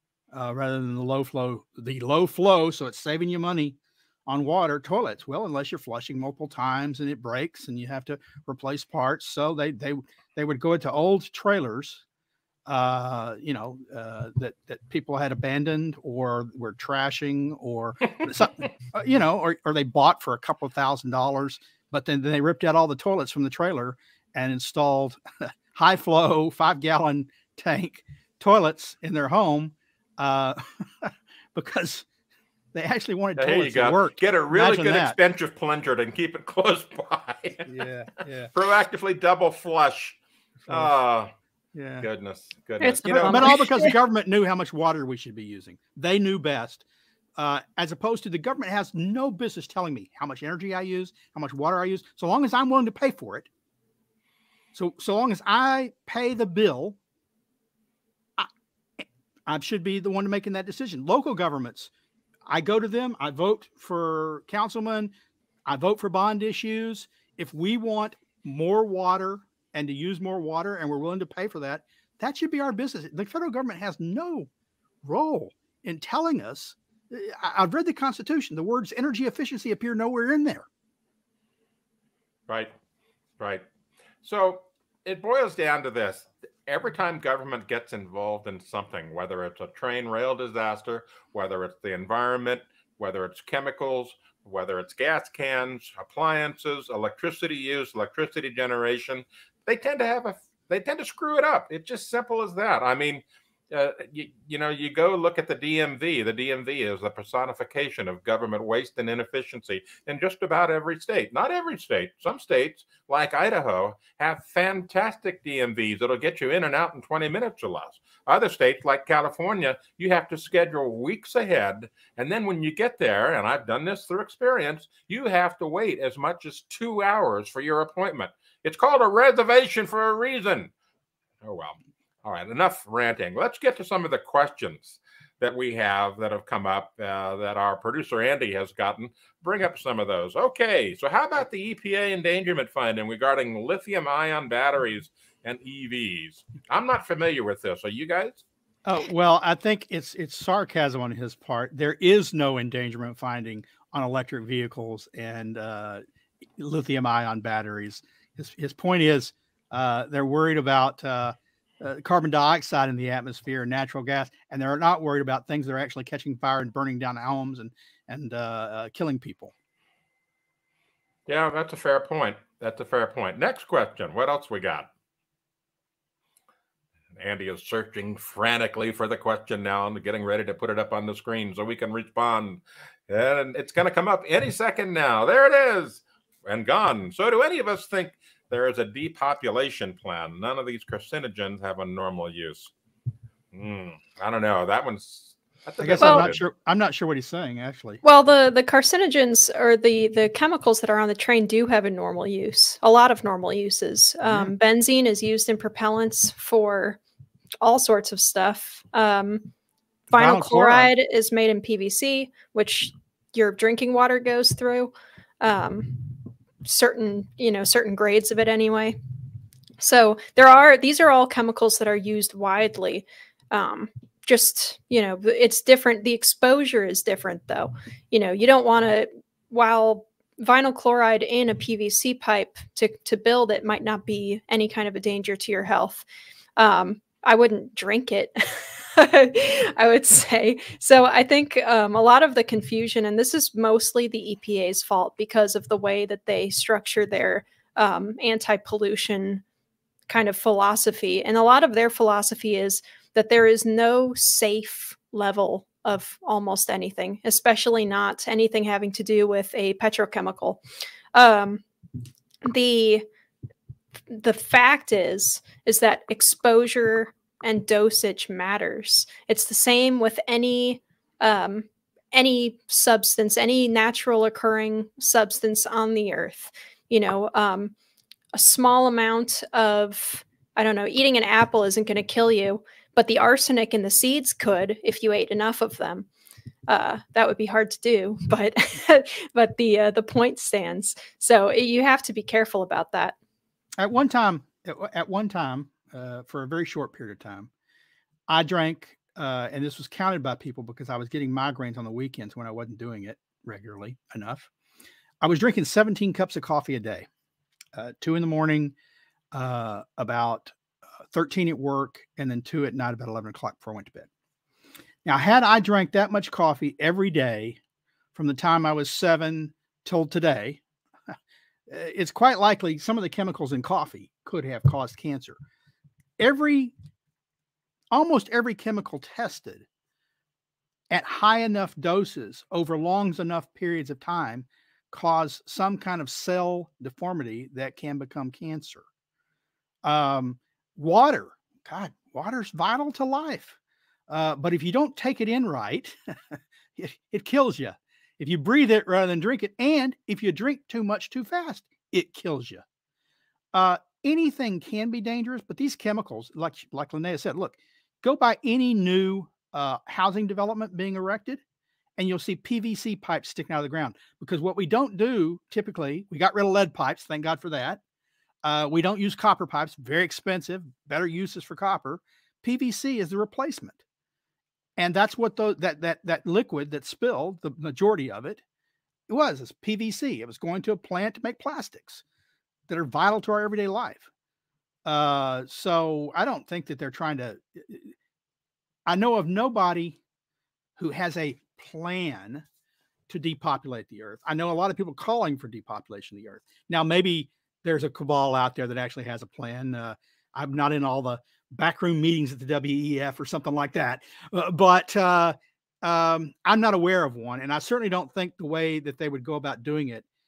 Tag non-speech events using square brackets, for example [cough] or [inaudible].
uh, rather than the low flow. The low flow, so it's saving you money on water toilets. Well, unless you're flushing multiple times and it breaks and you have to replace parts, so they they they would go into old trailers uh, you know, uh, that that people had abandoned or were trashing or something, [laughs] uh, you know, or or they bought for a couple of thousand dollars but then they ripped out all the toilets from the trailer and installed [laughs] high flow five gallon tank toilets in their home uh, [laughs] because they actually wanted There you toilets that go. worked. Get a really Imagine good that. expensive plunger and keep it [laughs] close by. Yeah, yeah, Proactively double flush. Oh, yeah. goodness, goodness. the You know. But all because the government knew how much water we should be using. They knew best. Uh, as opposed to the government has no business telling me how much energy I use, how much water I use, so long as I'm willing to pay for it. So so long as I pay the bill, I, I should be the one making that decision. Local governments, I go to them, I vote for councilmen, I vote for bond issues. If we want more water and to use more water and we're willing to pay for that, that should be our business. The federal government has no role in telling us. I've read the Constitution. The words energy efficiency appear nowhere in there. Right, right. So it boils down to this. Every time government gets involved in something, whether it's a train rail disaster, whether it's the environment, whether it's chemicals, whether it's gas cans, appliances, electricity use, electricity generation, they tend to have a they tend to screw it up. It's just simple as that. I mean, uh, you, you know, you go look at the DMV. The DMV is the personification of government waste and inefficiency in just about every state. Not every state. Some states, like Idaho, have fantastic DMVs that'll get you in and out in 20 minutes or less. Other states, like California, you have to schedule weeks ahead. And then when you get there, and I've done this through experience, you have to wait as much as two hours for your appointment. It's called a reservation for a reason. Oh, well. All right, enough ranting. Let's get to some of the questions that we have that have come up uh, that our producer Andy has gotten. Bring up some of those. Okay, so how about the EPA endangerment finding regarding lithium ion batteries and EVs? I'm not familiar with this. Are you guys? Oh well, I think it's it's sarcasm on his part. There is no endangerment finding on electric vehicles and uh, lithium ion batteries. His his point is uh, they're worried about uh, carbon dioxide in the atmosphere and natural gas, and they're not worried about things that are actually catching fire and burning down homes and and uh, uh, killing people. Yeah, that's a fair point. That's a fair point. Next question. What else we got? Andy is searching frantically for the question now and getting ready to put it up on the screen so we can respond. And it's going to come up any second now. There it is and gone. So, do any of us think there is a depopulation plan? None of these carcinogens have a normal use. Hmm, I don't know. That one's. That's a I guess bit I'm not sure. I'm not sure what he's saying actually. Well, the the carcinogens or the the chemicals that are on the train do have a normal use. A lot of normal uses. Um, Benzene is used in propellants for all sorts of stuff. Um, vinyl, Vinyl chloride. chloride is made in PVC, which your drinking water goes through. Um, certain you know certain grades of it anyway. So there are these are all chemicals that are used widely. Um, just you know it's different the exposure is different though you know you don't want to while vinyl chloride in a pvc pipe to, to build it might not be any kind of a danger to your health um, i wouldn't drink it [laughs] [laughs] i would say so i think um, a lot of the confusion and this is mostly the epa's fault because of the way that they structure their um, anti-pollution kind of philosophy and a lot of their philosophy is that there is no safe level of almost anything, especially not anything having to do with a petrochemical. Um, the the fact is is that exposure and dosage matters. It's the same with any um, any substance, any natural occurring substance on the earth. You know, um, a small amount of I don't know, eating an apple isn't going to kill you, but the arsenic in the seeds could if you ate enough of them. Uh, that would be hard to do, [laughs] but but the uh, the point stands. So you have to be careful about that. At one time, at, at one time, uh, for a very short period of time, I drank, uh, and this was counted by people because I was getting migraines on the weekends when I wasn't doing it regularly enough. I was drinking 17 cups of coffee a day, uh, two in the morning, uh, about uh, 13 at work, and then two at night about 11 o'clock before I went to bed. Now, had I drank that much coffee every day from the time I was seven till today, [laughs] it's quite likely some of the chemicals in coffee could have caused cancer. Every, almost every chemical tested at high enough doses over long enough periods of time cause some kind of cell deformity that can become cancer. Um, water, God, water's vital to life. Uh, but if you don't take it in right, [laughs] it, it kills you. If you breathe it rather than drink it, and if you drink too much too fast, it kills you. Uh, anything can be dangerous, but these chemicals, like like Linnea said, look, go by any new uh, housing development being erected, and you'll see PVC pipes sticking out of the ground. Because what we don't do typically, we got rid of lead pipes, thank God for that. Uh, we don't use copper pipes, very expensive, better uses for copper. PVC is the replacement and that's what the, that that that liquid that spilled the majority of it it was it's pvc it was going to a plant to make plastics that are vital to our everyday life uh, so i don't think that they're trying to i know of nobody who has a plan to depopulate the earth i know a lot of people calling for depopulation of the earth now maybe there's a cabal out there that actually has a plan uh, i'm not in all the backroom meetings at the WEF or something like that. Uh, but uh, um, I'm not aware of one. And I certainly don't think the way that they would go about doing it